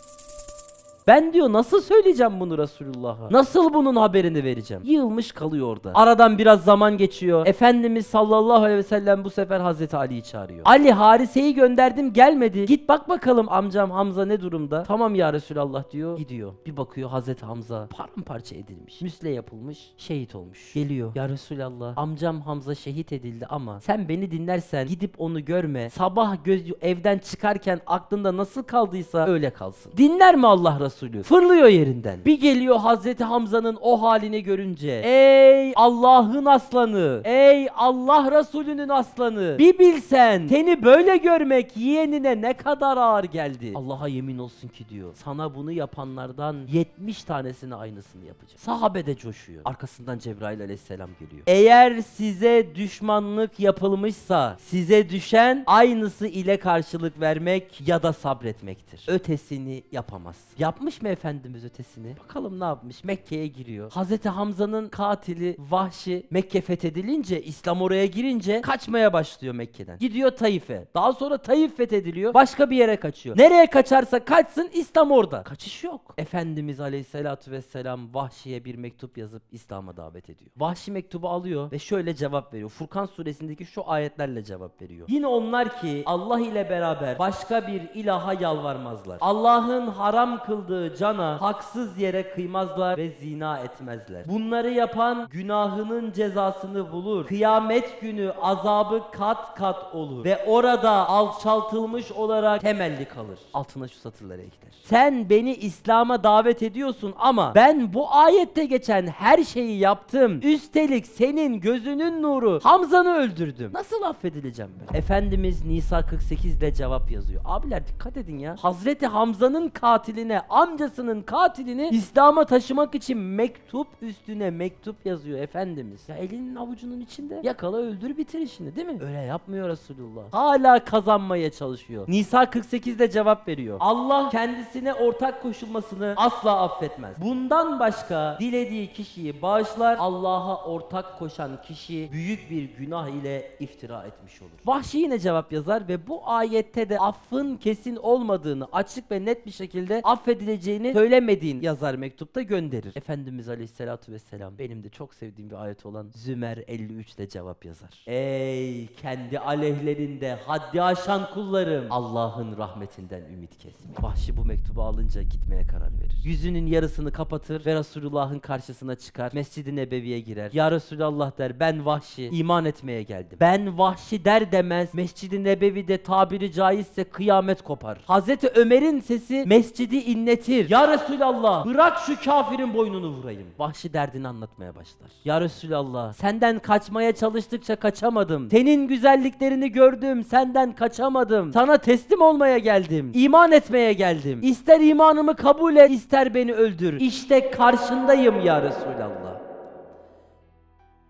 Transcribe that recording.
Ben diyor nasıl söyleyeceğim bunu Resulullah'a? Nasıl bunun haberini vereceğim? Yığılmış kalıyor orada. Aradan biraz zaman geçiyor. Efendimiz sallallahu aleyhi ve sellem bu sefer Hazreti Ali'yi çağırıyor. Ali Harise'yi gönderdim gelmedi. Git bak bakalım amcam Hamza ne durumda? Tamam ya Resulallah diyor. Gidiyor. Bir bakıyor Hazreti Hamza paramparça edilmiş. Müsle yapılmış. Şehit olmuş. Geliyor. Ya Resulallah amcam Hamza şehit edildi ama sen beni dinlersen gidip onu görme. Sabah göz evden çıkarken aklında nasıl kaldıysa öyle kalsın. Dinler mi Allah Resulü? Fırlıyor yerinden. Bir geliyor Hazreti Hamza'nın o halini görünce. Ey Allah'ın aslanı. Ey Allah Resulü'nün aslanı. Bir bilsen seni böyle görmek yeğenine ne kadar ağır geldi. Allah'a yemin olsun ki diyor. Sana bunu yapanlardan 70 tanesini aynısını yapacak. Sahabe de coşuyor. Arkasından Cebrail aleyhisselam geliyor. Eğer size düşmanlık yapılmışsa size düşen aynısı ile karşılık vermek ya da sabretmektir. Ötesini yapamaz. Yapmış mı Efendimiz ötesini? Bakalım ne yapmış? Mekke'ye giriyor. Hazreti Hamza'nın katili Vahşi Mekke fethedilince İslam oraya girince kaçmaya başlıyor Mekke'den. Gidiyor Taif'e. Daha sonra Taif fethediliyor. Başka bir yere kaçıyor. Nereye kaçarsa kaçsın İslam orada. Kaçış yok. Efendimiz Aleyhisselatü Vesselam Vahşi'ye bir mektup yazıp İslam'a davet ediyor. Vahşi mektubu alıyor ve şöyle cevap veriyor. Furkan suresindeki şu ayetlerle cevap veriyor. Yine onlar ki Allah ile beraber başka bir ilaha yalvarmazlar. Allah'ın haram kıldığı cana haksız yere kıymazlar ve zina etmezler. Bunları yapan günahının cezasını bulur. Kıyamet günü azabı kat kat olur ve orada alçaltılmış olarak temelli kalır. Altına şu satırları ekler. Sen beni İslam'a davet ediyorsun ama ben bu ayette geçen her şeyi yaptım. Üstelik senin gözünün nuru Hamza'nı öldürdüm. Nasıl affedileceğim ben? Efendimiz Nisa 48 ile cevap yazıyor. Abiler dikkat edin ya. Hazreti Hamza'nın katiline, amcasının katilini İslam'a taşımak için mektup üstüne mektup yazıyor Efendimiz. Ya elinin avucunun içinde yakala öldür bitir işini değil mi? Öyle yapmıyor Resulullah. Hala kazanmaya çalışıyor. Nisa 48'de cevap veriyor. Allah kendisine ortak koşulmasını asla affetmez. Bundan başka dilediği kişiyi bağışlar. Allah'a ortak koşan kişi büyük bir günah ile iftira etmiş olur. Vahşi yine cevap yazar ve bu ayette de affın kesin olmadığını açık ve net bir şekilde affedilecek edileceğini söylemediğin yazar mektupta gönderir. Efendimiz Aleyhisselatü Vesselam benim de çok sevdiğim bir ayet olan Zümer 53 ile cevap yazar. Ey kendi aleyhlerinde haddi aşan kullarım Allah'ın rahmetinden ümit kesme. Vahşi bu mektubu alınca gitmeye karar verir. Yüzünün yarısını kapatır ve Resulullah'ın karşısına çıkar. Mescid-i Nebevi'ye girer. Ya Resulallah der ben vahşi iman etmeye geldim. Ben vahşi der demez Mescid-i Nebevi'de tabiri caizse kıyamet kopar. Hazreti Ömer'in sesi mescidi inletir. Ya Resulallah bırak şu kafirin boynunu vurayım. Vahşi derdini anlatmaya başlar. Ya Resulallah senden kaçmaya çalıştıkça kaçamadım. Senin güzelliklerini gördüm senden kaçamadım. Sana teslim olmaya geldim. İman etmeye geldim. İster imanımı kabul et ister beni öldür. İşte karşındayım ya Resulallah.